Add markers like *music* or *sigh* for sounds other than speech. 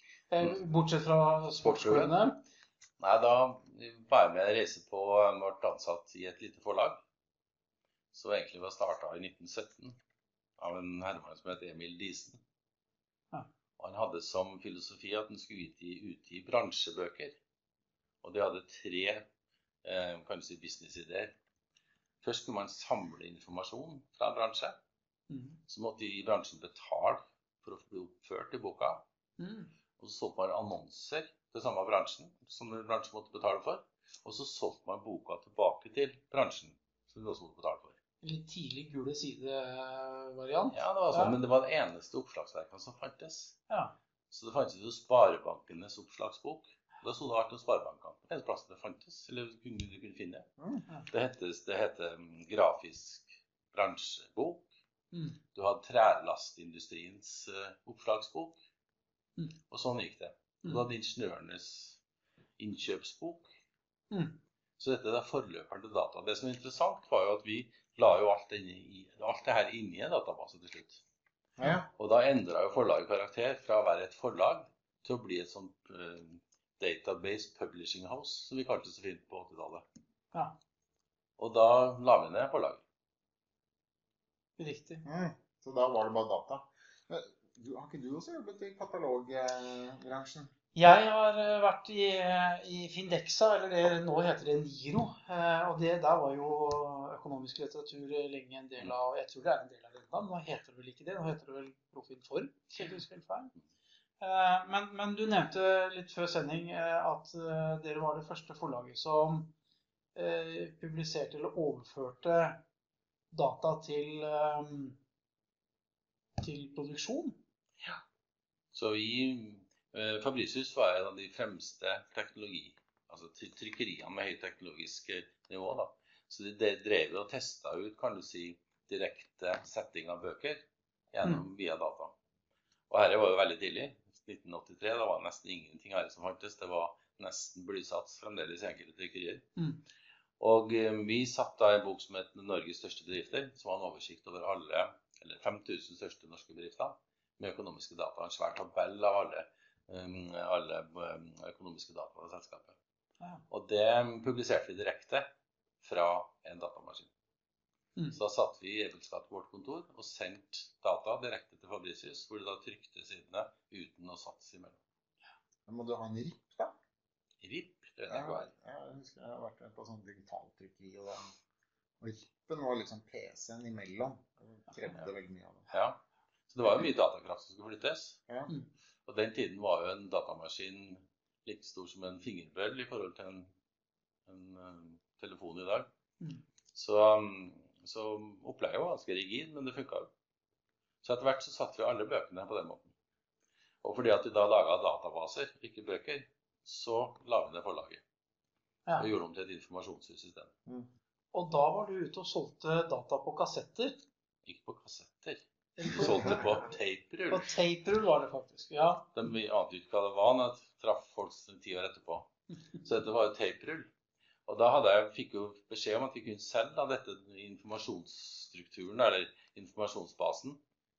Mm. Bortsett fra sportsskolene. Nei, da var jeg med og reise på ble ansatt i et lite forlag. Som egentlig var starta i 1917 av en herremann som het Emil Diesen. Og han hadde som filosofi at han skulle utgi, utgi bransjebøker. Og de hadde tre eh, kanskje businessideer. Først skulle man samle informasjon fra en bransje. Mm. Så måtte de i bransjen betale for å bli oppført i boka. Mm. Og så solgte man annonser til samme bransjen som bransjen måtte betale for. Og så solgte man boka tilbake til bransjen som de også måtte betale for. Litt tidlig gule side-variant. Ja, det var sånn, Ja. Men det var det eneste oppslagsverket som fantes. Ja. Så det fantes jo Sparebankenes oppslagsbok. Da sto det alt om sparebankene. Det eneste plassen det fantes. Eller du kunne, du kunne finne. Mm. Det heter, det heter mm, grafisk bransjebok. Mm. Du hadde trellastindustriens eh, oppslagsbok. Mm. Og sånn gikk det. Du Mm. hadde ingeniørenes innkjøpsbok. Mm. Så dette er forløperen til data. Det som er interessant, var jo at vi la jo alt, inni, i- alt det her inni en database til slutt. Ja. Og da endra jo forlaget karakter fra å være et forlag til å bli et sånt uh, database publishing house, som vi kalte det så fint på 80-tallet. Ja. Og da la vi ned forlaget. Riktig. Mm. Så da var det bare data. Du, har ikke du også jobbet i katalogbransjen? Jeg har eh, vært i, i Findexa, eller det, nå heter det Niro. eh, Og det, der var jo økonomisk litteratur lenge en del av Jeg tror det er en del av men nå heter det vel ikke det. Nå heter det vel Profinform. feil. Eh, Men, men du nevnte litt før sending eh, at eh, dere var det første forlaget som publiserte eller overførte data til, til produksjon. Så vi Fabricius var en av de fremste teknologi, altså trykkeriene med høyteknologisk nivå. da. Så de, drev og testa ut kan du si, direkte setting av bøker gjennom via data. Og dette var jo veldig tidlig. 1983 da var det nesten ingenting her som fantes. Det var nesten blysats fremdeles i enkelte trykkerier. Mm. Og eh, vi satt da en bok som het 'Norges største bedrifter', som var en oversikt over alle, eller 5000 største norske bedrifter med økonomiske data. En svær tabell av alle, um, alle um, økonomiske data av selskapet. Ja. Og det publiserte vi direkte fra en datamaskin. Mm. Så da satt vi i på vårt kontor og sendte data direkte til Fabricius, hvor de da trykte sidene uten å satse imellom. Men Må du ha en RIP, da? RIP, det vet jeg ikke hva er. jeg husker jeg har vært på sånn digitaltrykkeri, og, og RIP-en var liksom PC-en imellom. Det krevde veldig mye av det. Ja. Så det var jo mye datakraft som skulle flyttes. Ja. Mm. Og den tiden var jo en datamaskin like stor som en fingerbøll i forhold til en, en, telefon i dag. Mm. Så, um, så opplegget var ganske rigid, men det funka jo. Så etter hvert så satte vi alle bøkene på den måten. Og fordi at vi da laga databaser, ikke bøker, så la vi ned forlaget. Ja. Og gjorde om til et informasjonssystem. Mm. Og da var du ute og solgte data på kassetter. Ikke på kassetter. Du Vi solgte på taperull. På taperull var det faktisk. Ja. De vi ante ikke hva det var men jeg traff folk ti år etterpå. *laughs* Så dette var jo taperull. Og da jeg, fikk jo beskjed om at vi kunne selge da, dette informasjonsstrukturen, eller informasjonsbasen,